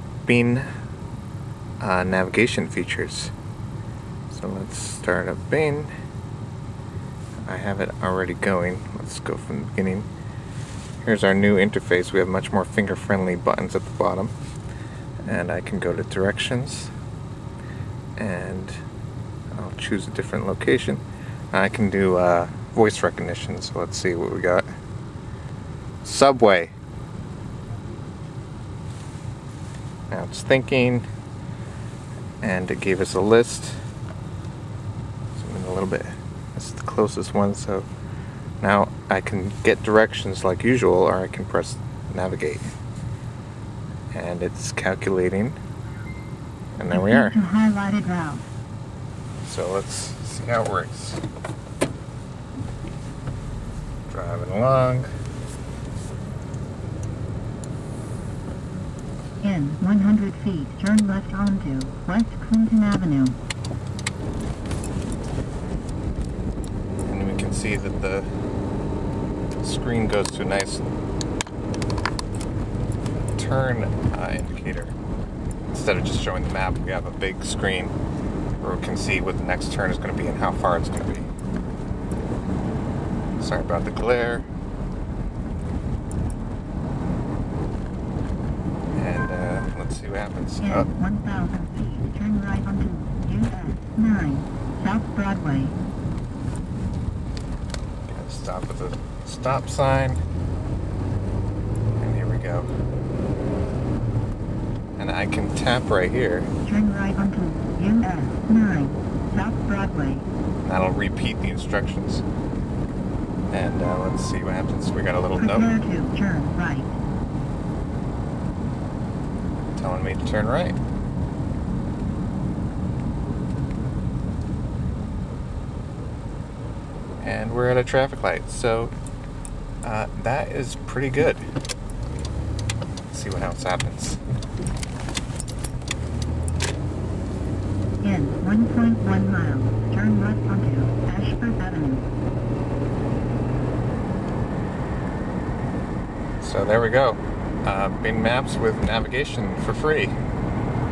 Bing uh, navigation features. So let's start up Bing. I have it already going. Let's go from the beginning. Here's our new interface. We have much more finger-friendly buttons at the bottom. And I can go to directions and I'll choose a different location. I can do uh, voice recognition, so let's see what we got. Subway. Now it's thinking, and it gave us a list. Zoom in a little bit. That's the closest one, so now I can get directions like usual, or I can press navigate. And it's calculating, and there we are. Highlighted route. So let's see how it works. Driving along. In 100 feet, turn left onto West Clinton Avenue. And we can see that the screen goes to a nice turn uh, indicator. Instead of just showing the map, we have a big screen where we can see what the next turn is going to be and how far it's going to be. Sorry about the glare. And uh, let's see what happens. In Oh, 1,000 feet, turn right onto US 9 South Broadway. Gotta stop at the stop sign. And here we go. And I can tap right here. Turn right onto US 9 South Broadway. And that'll repeat the instructions. And uh, let's see what happens. We got a little Prepare note to turn right. telling me to turn right. And we're at a traffic light, so uh, that is pretty good. Let's see what else happens. In 1.1 miles, turn left onto Ashford Avenue. So there we go. Uh, Bing Maps with navigation for free.